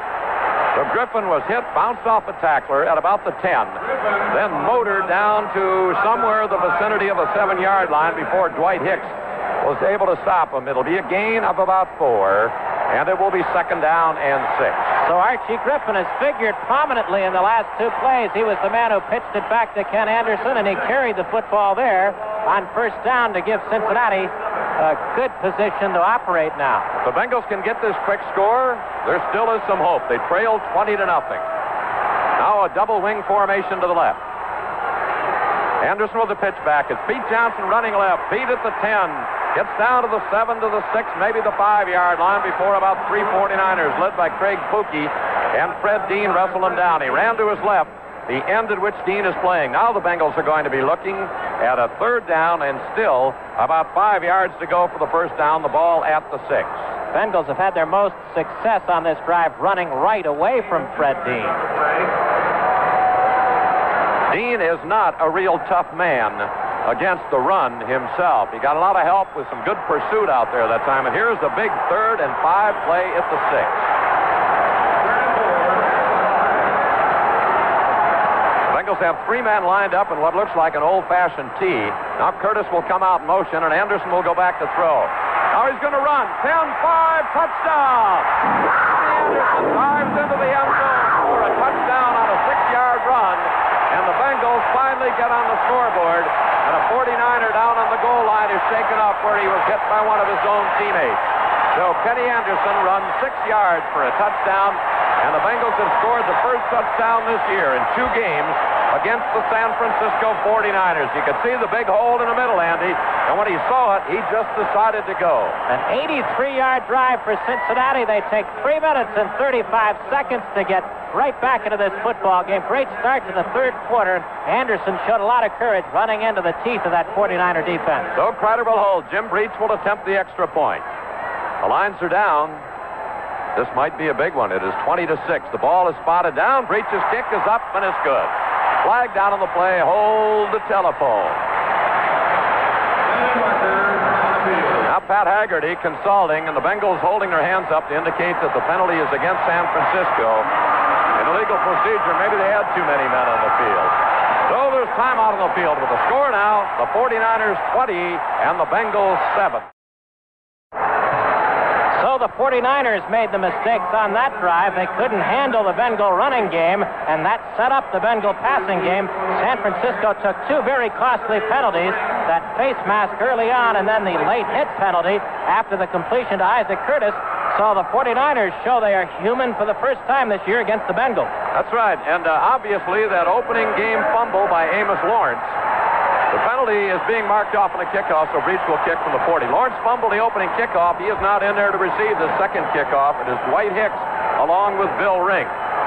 So Griffin was hit, bounced off a tackler at about the 10, then motored down to somewhere in the vicinity of the seven yard line before Dwight Hicks was able to stop him. It'll be a gain of about four, and it will be second down and six. So Archie Griffin has figured prominently in the last two plays. He was the man who pitched it back to Ken Anderson, and he carried the football there on first down to give Cincinnati a good position to operate now. If the Bengals can get this quick score, there still is some hope. They trail 20 to nothing. Now a double wing formation to the left. Anderson with the pitch back. It's Pete Johnson running left. Pete at the 10. Gets down to the seven, to the six, maybe the five yard line before about three 49ers, led by Craig Puki and Fred Dean, wrestled him down. He ran to his left, the end at which Dean is playing. Now the Bengals are going to be looking at a third down and still about five yards to go for the first down, the ball at the six. Bengals have had their most success on this drive running right away from Fred Dean. Dean is not a real tough man against the run himself. He got a lot of help with some good pursuit out there that time. And here's the big third and five play at the six. Bengals have three men lined up in what looks like an old-fashioned T. Now Curtis will come out in motion, and Anderson will go back to throw. Now he's going to run. 10-5, touchdown! Anderson dives into the end zone for a touchdown on a six-yard run, and the Bengals finally get on the scoreboard. And a 49er down on the goal line is shaken up where he was hit by one of his own teammates. So Kenny Anderson runs six yards for a touchdown, and the Bengals have scored the first touchdown this year in two games against the San Francisco 49ers. You could see the big hole in the middle, Andy, and when he saw it, he just decided to go. An 83-yard drive for Cincinnati. They take 3 minutes and 35 seconds to get right back into this football game. Great start to the third quarter. Anderson showed a lot of courage running into the teeth of that 49er defense. So Kreider will hold. Jim Breech will attempt the extra point. The lines are down. This might be a big one. It is 20 to 6. The ball is spotted down. Breech's kick is up and it's good. Flag down on the play. Hold the telephone. Now Pat Haggerty consulting, and the Bengals holding their hands up to indicate that the penalty is against San Francisco. In illegal procedure, maybe they had too many men on the field. So there's time out on the field with the score now, the 49ers 20 and the Bengals 7. So the 49ers made the mistakes on that drive. They couldn't handle the Bengal running game, and that set up the Bengal passing game. San Francisco took two very costly penalties that face mask early on, and then the late hit penalty after the completion to Isaac Curtis. So the 49ers show they are human for the first time this year against the Bengals. That's right, and uh, obviously that opening game fumble by Amos Lawrence the penalty is being marked off on a kickoff, so Breech will kick from the 40. Lawrence fumbled the opening kickoff. He is not in there to receive the second kickoff. It is Dwight Hicks along with Bill Ring.